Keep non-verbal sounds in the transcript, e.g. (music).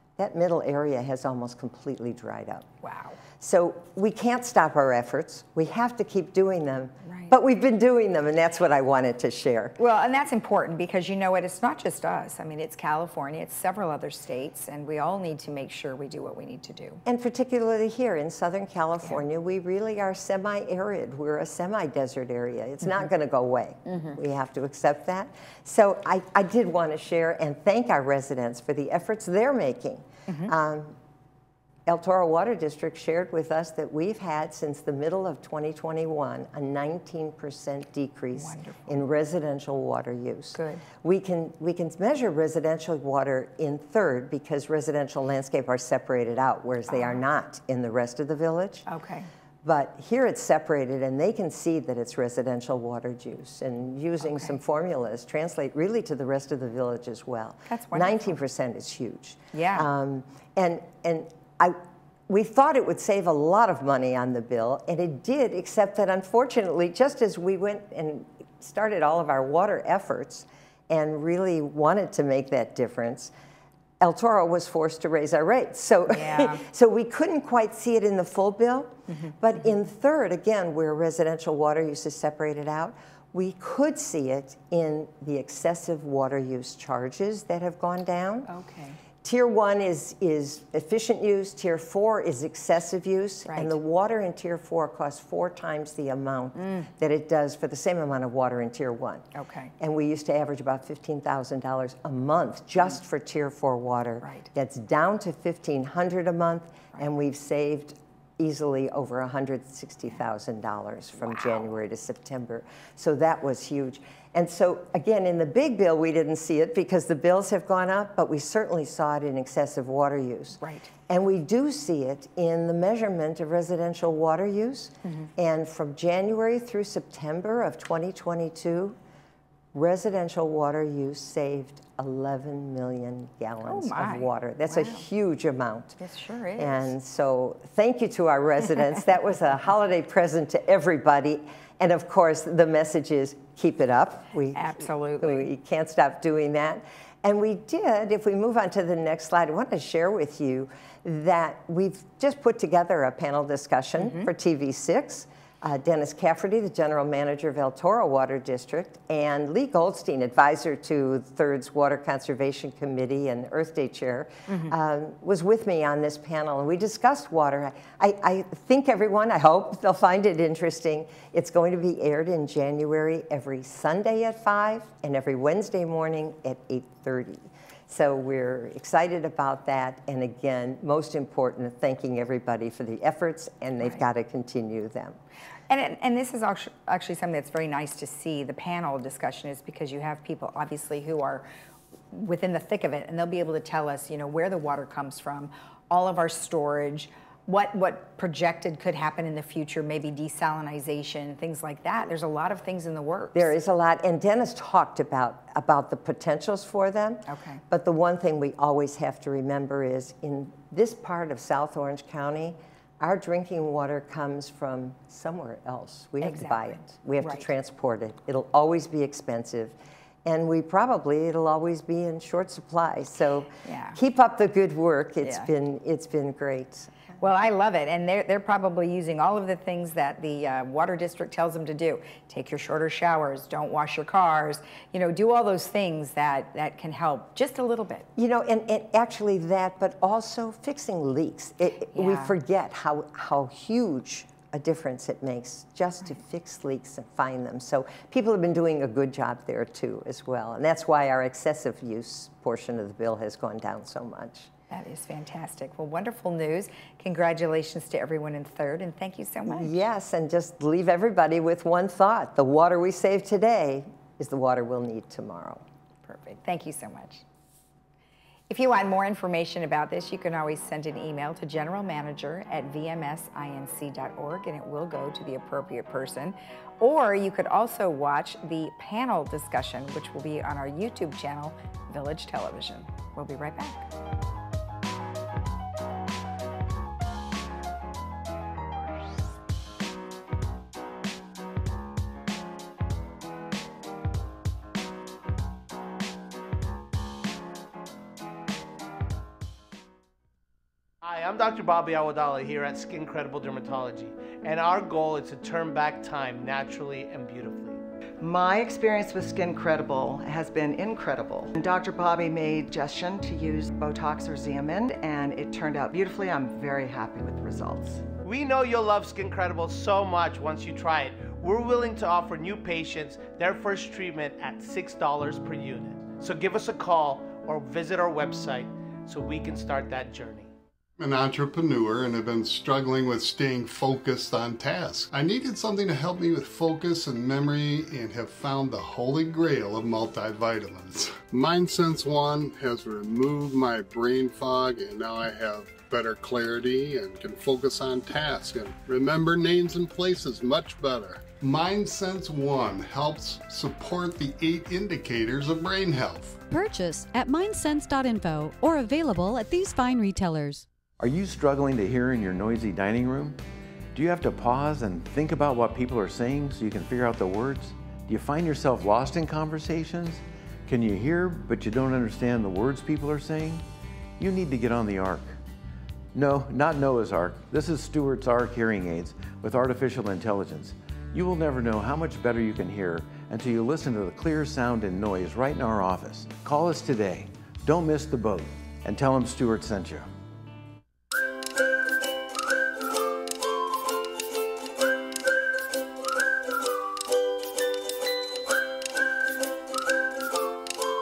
that middle area has almost completely dried up. Wow. So we can't stop our efforts. We have to keep doing them. Right. But we've been doing them, and that's what I wanted to share. Well, and that's important because you know what? It's not just us. I mean, it's California, it's several other states, and we all need to make sure we do what we need to do. And particularly here in Southern California, we really are semi arid. We're a semi desert area. It's not mm-hmm. going to go away. Mm-hmm. We have to accept that. So I, I did want to share and thank our residents for the efforts they're making. Mm-hmm. Um, El Toro Water District shared with us that we've had since the middle of 2021 a 19% decrease Wonderful. in residential water use. Good. We can, we can measure residential water in third because residential landscape are separated out, whereas they are not in the rest of the village. Okay. But here it's separated, and they can see that it's residential water use. And using some formulas translate really to the rest of the village as well. That's wonderful. Nineteen percent is huge. Yeah. Um, and and I, we thought it would save a lot of money on the bill, and it did. Except that unfortunately, just as we went and started all of our water efforts, and really wanted to make that difference. El Toro was forced to raise our rates. So, Yeah. (laughs) so we couldn't quite see it in the full bill. Mm-hmm. But mm-hmm. in third, again, where residential water use is separated out, we could see it in the excessive water use charges that have gone down. Okay. Tier one is, is efficient use, tier four is excessive use, Right. and the water in tier four costs four times the amount mm. that it does for the same amount of water in tier one. Okay. And we used to average about $15,000 a month just mm. for tier four water. Right. That's down to 1,500 a month, and we've saved easily over $160,000 from January to September. So that was huge. And so, again, in the big bill, we didn't see it because the bills have gone up, but we certainly saw it in excessive water use. Right. And we do see it in the measurement of residential water use. Mm-hmm. And from January through September of 2022, residential water use saved 11 million gallons Oh, of water. That's a huge amount. It sure is. And so, thank you to our residents. that was a holiday present to everybody. And of course, the message is keep it up. We Absolutely. we can't stop doing that. And we did, if we move on to the next slide, I want to share with you that we've just put together a panel discussion Mm-hmm. for TV6. Uh, Dennis Cafferty, the general manager of El Toro Water District, and Lee Goldstein, advisor to Third's Water Conservation Committee and Earth Day chair, Mm-hmm. um, was with me on this panel, and we discussed water. I, I think everyone, I hope, they'll find it interesting. It's going to be aired in January every Sunday at 5 and every Wednesday morning at 8.30. So we're excited about that. And again, most important, thanking everybody for the efforts, and they've Right. got to continue them. And, and- and this is actually something that's very nice to see, the panel discussion is because you have people obviously who are within the thick of it and they'll be able to tell us, you know, where the water comes from, all of our storage, what, what projected could happen in the future, maybe desalinization, things like that. There's a lot of things in the works. There is a lot, and Dennis talked about, about the potentials for them. Okay. But the one thing we always have to remember is in this part of South Orange County, our drinking water comes from somewhere else. We have to buy it. We have Right. to transport it. It'll always be expensive. And we probably, it'll always be in short supply. So Yeah. keep up the good work. It's Yeah. been, it's been great. Well, I love it, and they're, they're probably using all of the things that the uh, water district tells them to do. Take your shorter showers, don't wash your cars, you know, do all those things that, that can help just a little bit. You know, and, and actually that, but also fixing leaks. It, it- We forget how, how huge a difference it makes just to fix leaks and find them. So people have been doing a good job there too as well. And that's why our excessive use portion of the bill has gone down so much. That is fantastic. Well, wonderful news. Congratulations to everyone in third, and thank you so much. Yes, and just leave everybody with one thought. The water we save today is the water we'll need tomorrow. Perfect. Thank you so much. If you want more information about this, you can always send an email to general manager at vmsinc.org and it will go to the appropriate person. Or you could also watch the panel discussion, which will be on our YouTube channel, Village Television. We'll be right back. Bobby Awadala here at Skin Credible Dermatology, and our goal is to turn back time naturally and beautifully. My experience with Skin Credible has been incredible. Dr. Bobby made suggestion to use Botox or Xeomin, and it turned out beautifully. I'm very happy with the results. We know you'll love Skin Credible so much once you try it. We're willing to offer new patients their first treatment at $6 per unit. So give us a call or visit our website so we can start that journey. An entrepreneur and have been struggling with staying focused on tasks. I needed something to help me with focus and memory and have found the holy grail of multivitamins. MindSense One has removed my brain fog and now I have better clarity and can focus on tasks and remember names and places much better. MindSense One helps support the eight indicators of brain health. Purchase at mindsense.info or available at these fine retailers. Are you struggling to hear in your noisy dining room? Do you have to pause and think about what people are saying so you can figure out the words? Do you find yourself lost in conversations? Can you hear but you don't understand the words people are saying? You need to get on the Ark. No, not Noah's Ark. This is Stewart's Ark hearing aids with artificial intelligence. You will never know how much better you can hear until you listen to the clear sound and noise right in our office. Call us today. Don't miss the boat and tell them Stewart sent you.